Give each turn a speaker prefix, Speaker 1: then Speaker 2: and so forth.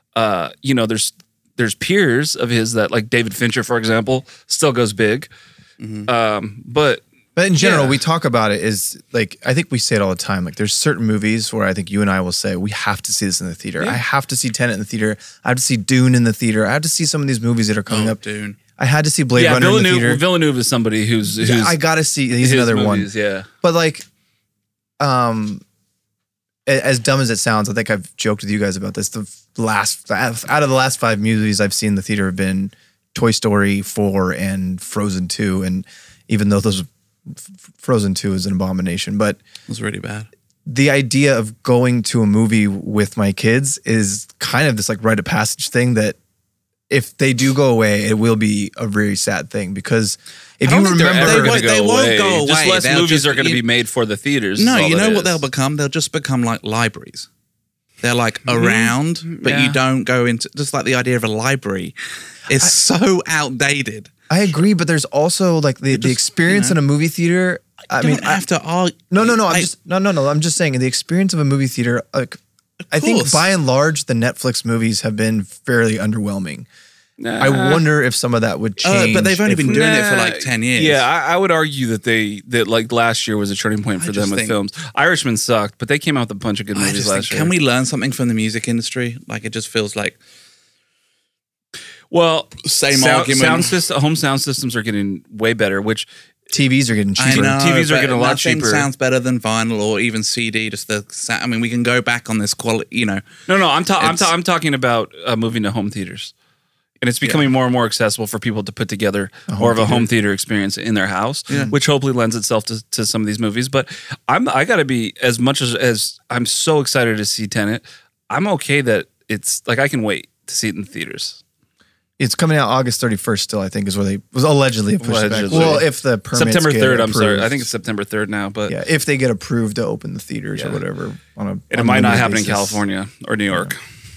Speaker 1: uh, you know, there's there's peers of his that like David Fincher, for example, still goes big. Um, but
Speaker 2: But in general,
Speaker 1: Yeah.
Speaker 2: we talk about it is like I think we say it all the time. Like there's certain movies where I think you and I will say we have to see this in the theater. I have to see Tenet in the theater. I have to see Dune in the theater. I have to see some of these movies that are coming
Speaker 3: oh,
Speaker 2: up.
Speaker 3: Dune.
Speaker 2: I had to see Blade
Speaker 1: yeah,
Speaker 2: Runner in the
Speaker 1: Villeneuve,
Speaker 2: theater.
Speaker 1: Villeneuve is somebody who's who's
Speaker 2: I gotta see. He's
Speaker 1: his
Speaker 2: another one.
Speaker 1: movies, Yeah,
Speaker 2: But like, um, a- as dumb as it sounds, I think I've joked with you guys about this. The last out of the last five movies I've seen in the theater have been Toy Story four and Frozen two, and even though those F- Frozen two is an abomination, but
Speaker 3: It was really bad.
Speaker 2: the idea of going to a movie with my kids is kind of this like rite of passage thing that if they do go away, it will be a very sad thing because if
Speaker 1: I
Speaker 2: you
Speaker 1: don't think they're
Speaker 2: remember,
Speaker 1: ever gonna
Speaker 3: won't- they won't go
Speaker 1: Just
Speaker 3: away.
Speaker 1: less
Speaker 3: They'll
Speaker 1: movies
Speaker 3: just-
Speaker 1: are going to
Speaker 3: you-
Speaker 1: be made for the theaters. is
Speaker 3: No,
Speaker 1: all
Speaker 3: you
Speaker 1: that
Speaker 3: know
Speaker 1: is.
Speaker 3: what they'll become? They'll just become like libraries. They're like
Speaker 1: Mhm.
Speaker 3: around, but
Speaker 1: Yeah.
Speaker 3: you don't go into just like the idea of a library is so outdated.
Speaker 2: I agree, but there's also like the, the experience
Speaker 3: you know.
Speaker 2: in a movie theater. I, mean,
Speaker 3: don't have to argue.
Speaker 2: No, no, no. I'm just no, no, no. I'm just saying the experience of a movie theater. Like, I think
Speaker 3: course.
Speaker 2: by and large, the Netflix movies have been fairly underwhelming. I
Speaker 1: Nah.
Speaker 2: wonder if some of that would
Speaker 3: Uh, but
Speaker 2: change.
Speaker 3: they've only
Speaker 2: if
Speaker 3: been
Speaker 2: we-
Speaker 3: doing it for, like, 10 years.
Speaker 1: Yeah, I, I would argue that they that like last year was a turning point for them
Speaker 3: just
Speaker 1: with
Speaker 3: think-
Speaker 1: films. Irishman sucked, but they came out with a bunch of good
Speaker 3: I
Speaker 1: movies
Speaker 3: just
Speaker 1: last
Speaker 3: think,
Speaker 1: year.
Speaker 3: can we learn something from the music industry? Like it just feels like
Speaker 1: Well,
Speaker 3: Same
Speaker 1: sound,
Speaker 3: argument.
Speaker 1: Sound system, home sound systems are getting way better, which
Speaker 2: TVs are getting
Speaker 3: I
Speaker 1: cheaper.
Speaker 3: know,
Speaker 1: TVs are
Speaker 3: but
Speaker 1: getting a lot
Speaker 3: nothing
Speaker 1: cheaper.
Speaker 3: Sounds better than vinyl or even CD. Just the sa- I mean, we can go back on this quality. You know,
Speaker 1: no, no, I'm, ta- I'm, ta-
Speaker 3: It's-
Speaker 1: I'm talking about uh, moving to home theaters, and it's becoming more and more accessible for people to put together
Speaker 2: A home
Speaker 1: more of a
Speaker 2: theater.
Speaker 1: home theater experience in their house,
Speaker 3: Yeah.
Speaker 1: which hopefully lends itself to, to some of these movies. But I'm I got to be as much as as I'm so excited to see Tenant. I'm okay that it's like I can wait to see it in theaters.
Speaker 2: It's coming out August 31st. Still, I think is where they was allegedly pushed
Speaker 1: Allegedly.
Speaker 2: back. Well, if the permits
Speaker 1: September
Speaker 2: get
Speaker 1: third, I'm sorry,
Speaker 2: approved.
Speaker 1: I think it's September third now, but
Speaker 2: yeah, if they get approved to open the theaters or
Speaker 1: Yeah.
Speaker 2: whatever on a
Speaker 1: and it might not
Speaker 2: unlimited
Speaker 1: happen in
Speaker 2: basis,
Speaker 1: California or New York.